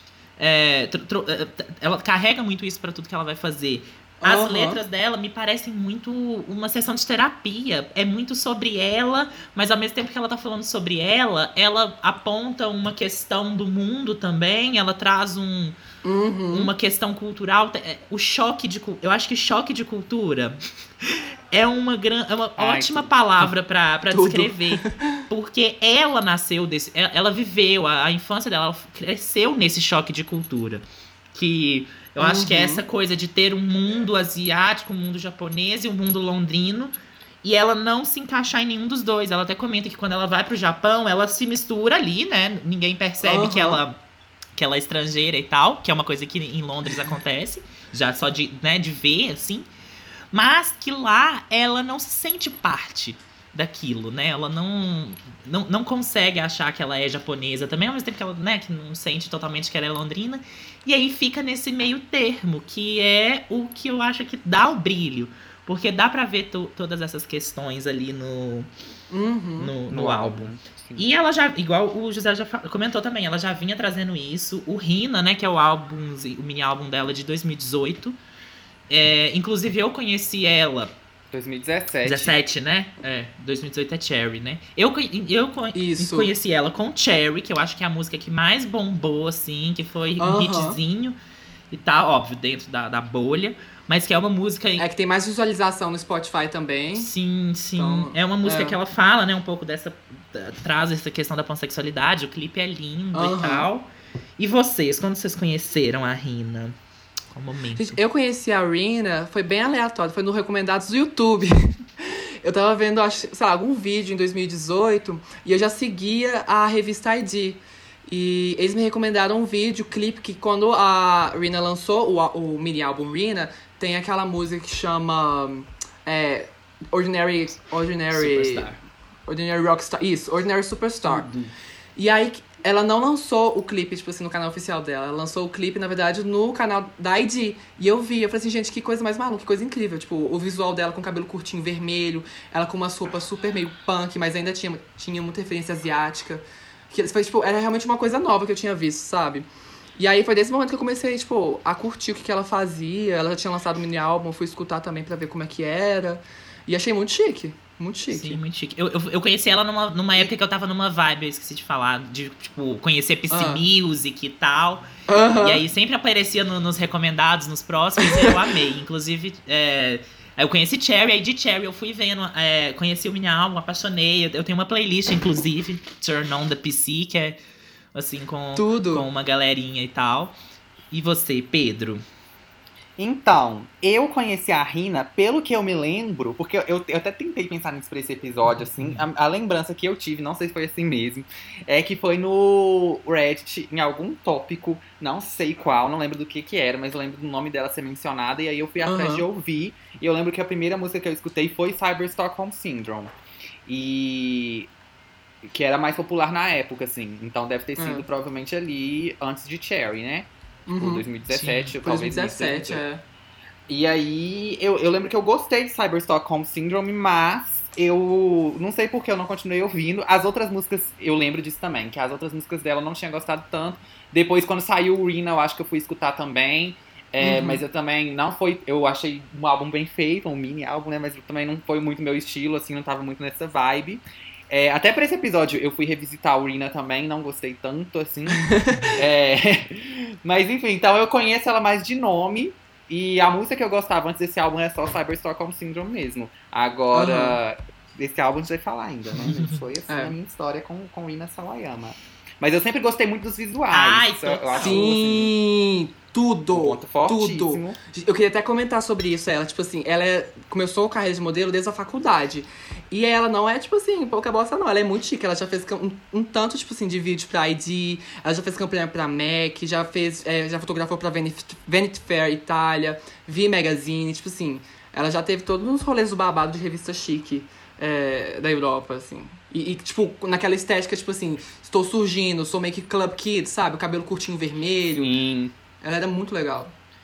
é, é, ela carrega muito isso pra tudo que ela vai fazer. As Aham. letras dela me parecem muito uma sessão de terapia. É muito sobre ela, mas ao mesmo tempo que ela tá falando sobre ela, ela aponta uma questão do mundo também. Ela traz um, Uhum. uma questão cultural. É, O choque de Eu acho que choque de cultura é uma, gran... é uma Ai, ótima tudo. palavra Tudo. descrever. Porque ela nasceu desse. e- Ela viveu, a, a infância dela ela cresceu nesse choque de cultura. Que eu acho que é Uhum. essa coisa de ter um mundo asiático, um mundo japonês e um mundo londrino. E ela não se encaixar em nenhum dos dois. Ela até comenta que quando ela vai pro Japão, ela se mistura ali, né? Ninguém percebe que Aham. ela que ela é estrangeira e tal, que é uma coisa que em Londres acontece, já só de, né, de ver, assim. Mas que lá ela não se sente parte daquilo, né? Ela não, não, não consegue achar que ela é japonesa também, ao mesmo tempo que ela, né, que não sente totalmente que ela é londrina. E aí fica nesse meio termo, que é o que eu acho que dá o brilho. Porque dá pra ver to- todas essas questões ali no, Uhum. no, no álbum. Sim. E ela já, igual o José já comentou também, ela já vinha trazendo isso. O Rina, né, que é o álbum, o mini álbum dela de 2018. É, inclusive eu conheci ela 2017. 17, né? É, 2018 é Cherry, né? Eu, eu Isso. conheci ela com Cherry, que eu acho que é a música que mais bombou, assim, que foi um Aham. hitzinho e tá, óbvio, dentro da, da bolha. Mas que é uma música. É que tem mais visualização no Spotify também. Sim, sim. Então, é uma música é. que ela fala, né, um pouco dessa. traz essa questão da pansexualidade. O clipe é lindo Aham. e tal. E vocês, quando vocês conheceram a Rina? Qual momento? Eu conheci a Rina, foi bem aleatório, foi no Recomendados do YouTube. Eu tava vendo, acho, sei lá, algum vídeo em 2018 e eu já seguia a revista ID. E eles me recomendaram um vídeo, clipe, que quando a Rina lançou o, o mini álbum Rina, tem aquela música que chama é, Ordinary. Ordinary. Superstar. Ordinary Rockstar. Isso, Ordinary Superstar. E aí ela não lançou o clipe, tipo assim, no canal oficial dela. Ela lançou o clipe, na verdade, no canal da ID. E eu vi, eu falei assim, gente, que coisa mais maluca, que coisa incrível. Tipo, o visual dela com cabelo curtinho vermelho, ela com uma roupa super meio punk, mas ainda tinha, tinha muita referência asiática. Que foi, tipo, era realmente uma coisa nova que eu tinha visto, sabe? E aí foi desse momento que eu comecei, tipo, a curtir o que, que ela fazia. Ela já tinha lançado um mini álbum, eu fui escutar também pra ver como é que era. E achei muito chique. Muito chique. Sim, muito chique. Eu, eu, eu conheci ela numa, numa época que eu tava numa vibe, eu esqueci de falar, de, tipo, conhecer PC Ah. Music e tal. Aham. E aí sempre aparecia no- nos recomendados, nos próximos, e eu amei. Inclusive, é, eu conheci Cherry, aí de Cherry eu fui vendo, é, conheci o mini álbum, apaixonei. Eu, eu tenho uma playlist, inclusive, Turn On The PC, que é assim, com, Tudo. com uma galerinha e tal. E você, Pedro? Então, eu conheci a Rina, pelo que eu me lembro, porque eu, eu até tentei pensar nisso pra esse episódio, assim. A, a lembrança que eu tive, não sei se foi assim mesmo, é que foi no Reddit, em algum tópico, não sei qual, não lembro do que que era, mas eu lembro do nome dela ser mencionada, e aí eu fui atrás Aham. de ouvir, e eu lembro que a primeira música que eu escutei foi Cyber Stockholm Syndrome. E. que era mais popular na época, assim. Então deve ter sido É. provavelmente ali antes de Cherry, né? Tipo, Uhum. 2017, Sim, talvez 2017, 2018. é. E aí, eu, eu lembro que eu gostei de Cyber Stockholm Syndrome, mas eu não sei porque eu não continuei ouvindo. As outras músicas, eu lembro disso também, que as outras músicas dela eu não tinha gostado tanto. Depois, quando saiu o Rina, eu acho que eu fui escutar também. É, Uhum. Mas eu também não foi. Eu achei um álbum bem feito, um mini álbum, né? Mas também não foi muito meu estilo, assim, não tava muito nessa vibe. É, até pra esse episódio eu fui revisitar o Rina também, não gostei tanto, assim. É, mas enfim, então eu conheço ela mais de nome. E a música que eu gostava antes desse álbum é só Cyber Stockholm Syndrome mesmo. Agora, desse álbum a gente vai falar ainda, né? Foi assim É. a minha história com, com Rina Sawayama. Mas eu sempre gostei muito dos visuais. Ai, eu tô- acho, assim, Sim, um tudo. ponto fortíssimo. Eu queria até comentar sobre isso. Ela, tipo assim, ela é- começou a carreira de modelo desde a faculdade. E ela não é, tipo assim, pouca bosta, não. Ela é muito chique. Ela já fez um, um tanto, tipo assim, de vídeo pra ID. Ela já fez campanha pra MAC. Já fez, é, já fotografou pra Vanity, Vanity Fair Itália. V Magazine. Tipo assim, ela já teve todos os rolês do babado de revista chique é, da Europa, assim. E, e, tipo, naquela estética, tipo assim, estou surgindo, sou meio que Club Kid, sabe? O cabelo curtinho vermelho. Sim. Ela era muito legal.